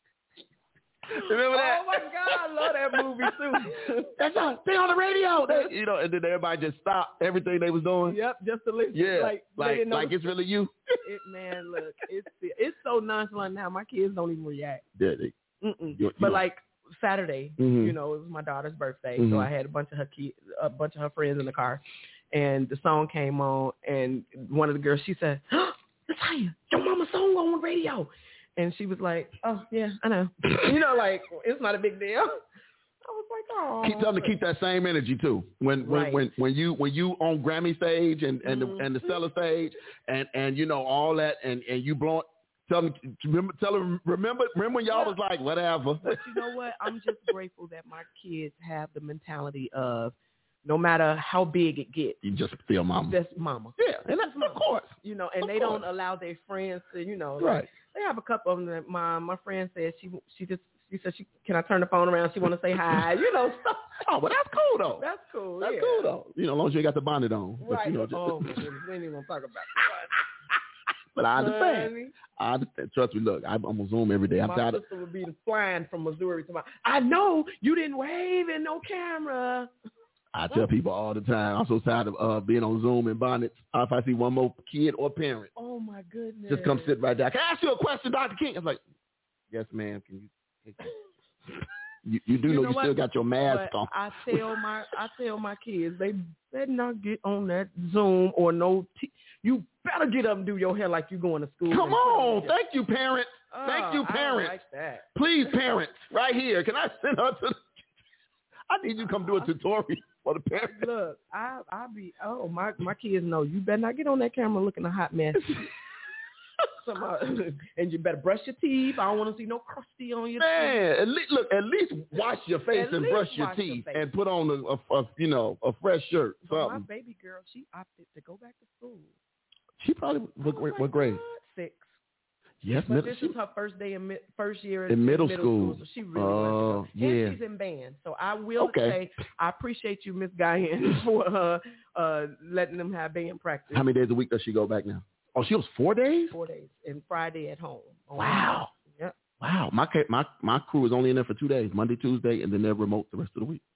Remember that? Oh my God, I love that movie too. That's us. They on the radio. They, you know, and then everybody just stopped everything they was doing. yep, just to listen. Yeah, like they like, didn't know like it's really you. it, man. Look, it's it's so nonchalant now. My kids don't even react. Yeah, they- Mm-mm. You- you but don't- like Saturday, Mhm. you know, it was my daughter's birthday, Mhm. so I had a bunch of her kids, a bunch of her friends in the car, and the song came on, and one of the girls she said, "Huh, "Natalia, your mama's song on the radio," and she was like, "Oh yeah, I know," you know, like it's not a big deal. I was like, "Oh." keep them to keep that same energy too. When when Right. Mm-hmm. when, when you when you on Grammy stage and and the, and the seller stage and and you know all that and and you blowing. Tell them, remember, tell them, remember, remember when y'all was like, whatever. But you know what? I'm just grateful that my kids have the mentality of no matter how big it gets, You just feel mama. that's mama. yeah, and that's of course. you know, and Of they don't course. allow their friends to, you know, like, Right. They have a couple of them. That my my friend said she she just she said she can I turn the phone around? She want to say hi, you know. Stuff. Oh, but that's cool though. That's cool. That's yeah. cool though. You know, as long as you ain't got the bonnet on. But, Right. you know, just, oh, my goodness, we ain't even gonna talk about but I that. understand. Honey, I understand. Trust me. Look, I, I'm on Zoom every day. I'm my tired of. sister would be flying from Missouri to my. I know you didn't wave in no camera. I tell people all the time. I'm so tired of uh, being on Zoom and bonnets. Uh, If I see one more kid or parent, Oh my goodness. just come sit right there. Can I ask you a question, Dr. King? I'm like, yes, ma'am. Can you? Take that?" you, you do You know, know you still what? got your mask But on. I tell my I tell my kids they better not get on that Zoom or no. T- you better get up and do your hair like you going to school. Come and put on, thank you, parents. Oh, Thank you, I don't parents. like that. Please, parents, right here. Can I send her to? The, I need you to come do a tutorial for the parents. Look, I I be oh my my kids know you better not get on that camera looking a hot mess. Somehow, and you better brush your teeth. I don't want to see no crusty on your teeth. Man, at least, look, at least wash your face At and least brush your wash your teeth face. and put on a, a, a you know a fresh shirt, So my something. baby girl, she opted to go back to school. She probably I what, was what, like, what grade? "What? Six. Yes, But middle. this is her first day in mid, first year In middle school. so she really wants to go. Oh, yeah. And she's in band, so I will Okay. say I appreciate you, Miss Guyan, for uh, uh, letting them have band practice How many days a week does she go back now? Oh, she was four days. four days and Friday at home. on- Wow. Yep. Wow. My ca- my my crew is only in there for two days, Monday, Tuesday, and then they're remote the rest of the week.